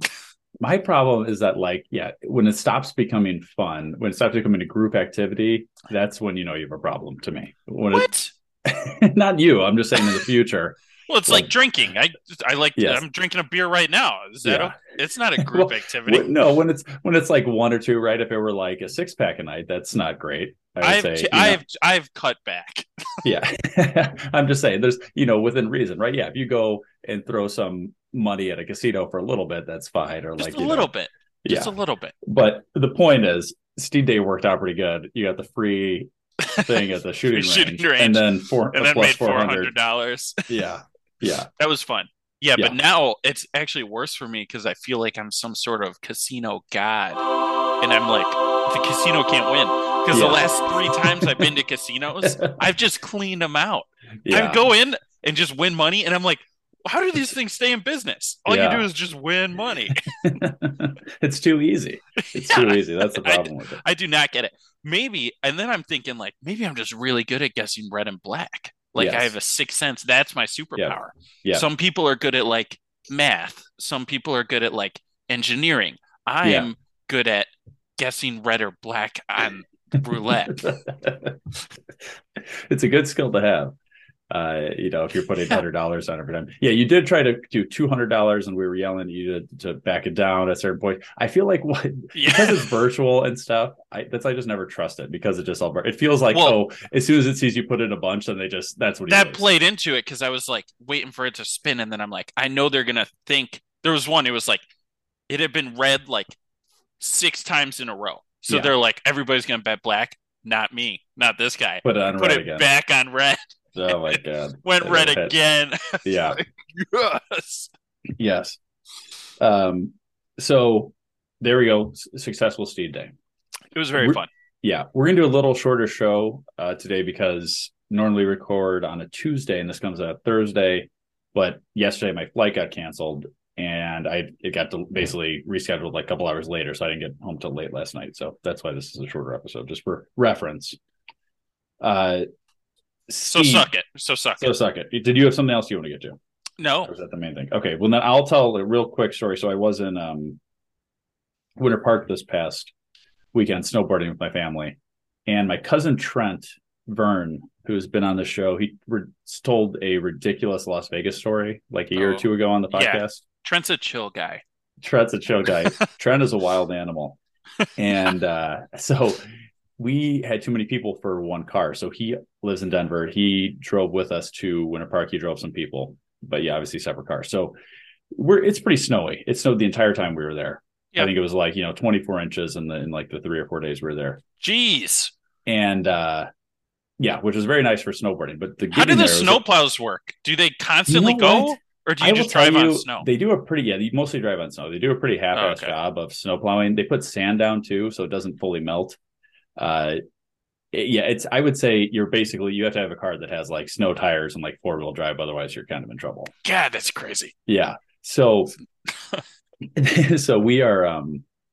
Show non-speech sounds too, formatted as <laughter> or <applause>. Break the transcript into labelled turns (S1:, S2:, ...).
S1: My problem is that, like, yeah, when it stops becoming fun, when it stops becoming a group activity, that's when you know you have a problem. To me, when it-
S2: What?
S1: <laughs> not you. I'm just saying in the future.
S2: Well, it's like
S1: Like-
S2: drinking. I I like.
S1: Yes.
S2: I'm drinking a beer right now. <laughs> Is that?
S1: Yeah.
S2: A, it's
S1: <laughs>
S2: not a group
S1: Well,
S2: activity.
S1: When- no, when it's when it's like one or two, right? If it were like a six pack a night, that's not great. I would
S2: I've
S1: say, you know,
S2: I've I've cut back.
S1: yeah. <laughs> I'm just saying, there's you know within reason, right? Yeah, if you go and throw some money at a casino for a little bit, that's fine. Or
S2: Just
S1: like
S2: a
S1: you
S2: little
S1: know,
S2: bit.
S1: yeah.
S2: Just a little bit.
S1: But the point is, Steve Day worked out pretty good. You got the
S2: <laughs>
S1: free thing at the shooting, range,
S2: Shooting range.
S1: and then four
S2: And then
S1: plus
S2: made four
S1: 400.
S2: hundred dollars. <laughs>
S1: Yeah, yeah.
S2: That was fun. Yeah,
S1: Yeah.
S2: but now it's actually worse for me because I feel like I'm some sort of casino god, and I'm like the casino can't win because
S1: Yeah.
S2: the last three times I've been to
S1: <laughs>
S2: casinos, I've just cleaned them out.
S1: yeah.
S2: I go in and just win money, and I'm like, how do these things stay in business? All
S1: Yeah.
S2: you do is just win money.
S1: <laughs> it's too easy.
S2: <laughs>
S1: It's
S2: Yeah.
S1: too easy. That's the
S2: I-
S1: problem with it.
S2: I do not get it. Maybe, and then I'm thinking like maybe I'm just really good at guessing red and black. Like
S1: Yes.
S2: I have a sixth sense. That's my superpower.
S1: Yeah.
S2: Some people are good at like math. Some people are good at like engineering. I
S1: Yeah.
S2: am good at guessing red or black on
S1: <laughs>
S2: roulette.
S1: it's a good skill to have. Uh, you know, if you're putting
S2: Yeah.
S1: hundred dollars on every time. Yeah, you did try to do two hundred dollars, and we were yelling at you to, to back it down at a certain point. I feel like what
S2: <laughs>
S1: because
S2: yeah.
S1: it's virtual and stuff, I that's I just never trust it because it just all it feels like
S2: Well-
S1: oh, as soon as it sees you put in a bunch, then they just that's what you
S2: That
S1: lose.
S2: played into it because I was like waiting for it to spin, and then I'm like, I know they're gonna think there was one. It was like it had been red like six times in a row. So
S1: Yeah.
S2: they're like, everybody's gonna bet black. Not me. Not this guy.
S1: put it on
S2: put
S1: red
S2: it
S1: again.
S2: back on red. <laughs>
S1: Oh my god,
S2: Went
S1: That
S2: red
S1: little hit.
S2: again. <laughs>
S1: yeah.
S2: yes.
S1: Yes. Um, so there we go. S- successful Steed Day.
S2: It was very
S1: We're-
S2: fun.
S1: Yeah, we're gonna do a little shorter show uh, today because normally we record on a Tuesday and this comes out Thursday. But yesterday my flight got canceled and I it got to basically rescheduled like a couple hours later, so I didn't get home till late last night. So that's why this is a shorter episode, just for reference. Uh,
S2: So
S1: Steve-
S2: suck it. So suck
S1: E. So
S2: it.
S1: suck it. Did you have something else you want to get to? Or
S2: No.
S1: was that the main thing? Okay. Well, then I'll tell a real quick story. So I was in um, Winter Park this past weekend snowboarding with my family, and my cousin Trent Vern, who's been on the show, he re- told a ridiculous Las Vegas story like a year
S2: Oh.
S1: or two ago on the
S2: Yeah.
S1: podcast.
S2: Trent's a chill guy.
S1: Trent's a
S2: <laughs>
S1: chill guy. Trent is a wild animal. And uh, so we had too many people for one car. So he lives in Denver. He drove with us to Winter Park. He drove some people, but yeah, obviously separate cars. So we're it's pretty snowy. It snowed the entire time we were there.
S2: Yeah.
S1: I think it was like, you know, 24 inches in the in like the three or four days we were there.
S2: Jeez.
S1: And uh yeah, which was very nice for snowboarding. But the
S2: How do
S1: getting
S2: the
S1: there was-
S2: snowplows work? Do they constantly
S1: know
S2: go?
S1: what?
S2: Or do
S1: I
S2: you
S1: will
S2: just drive
S1: tell
S2: on
S1: you,
S2: snow? Oh,
S1: They do a pretty yeah, they mostly drive on snow. They do a pretty half-ass
S2: okay.
S1: job of snow plowing. They put sand down too, so it doesn't fully melt. Uh, it- yeah, it's I would say you're basically you have to have a car that has like snow tires and like four-wheel drive, otherwise you're kind of in trouble.
S2: God, that's crazy.
S1: Yeah. So <laughs> so we are um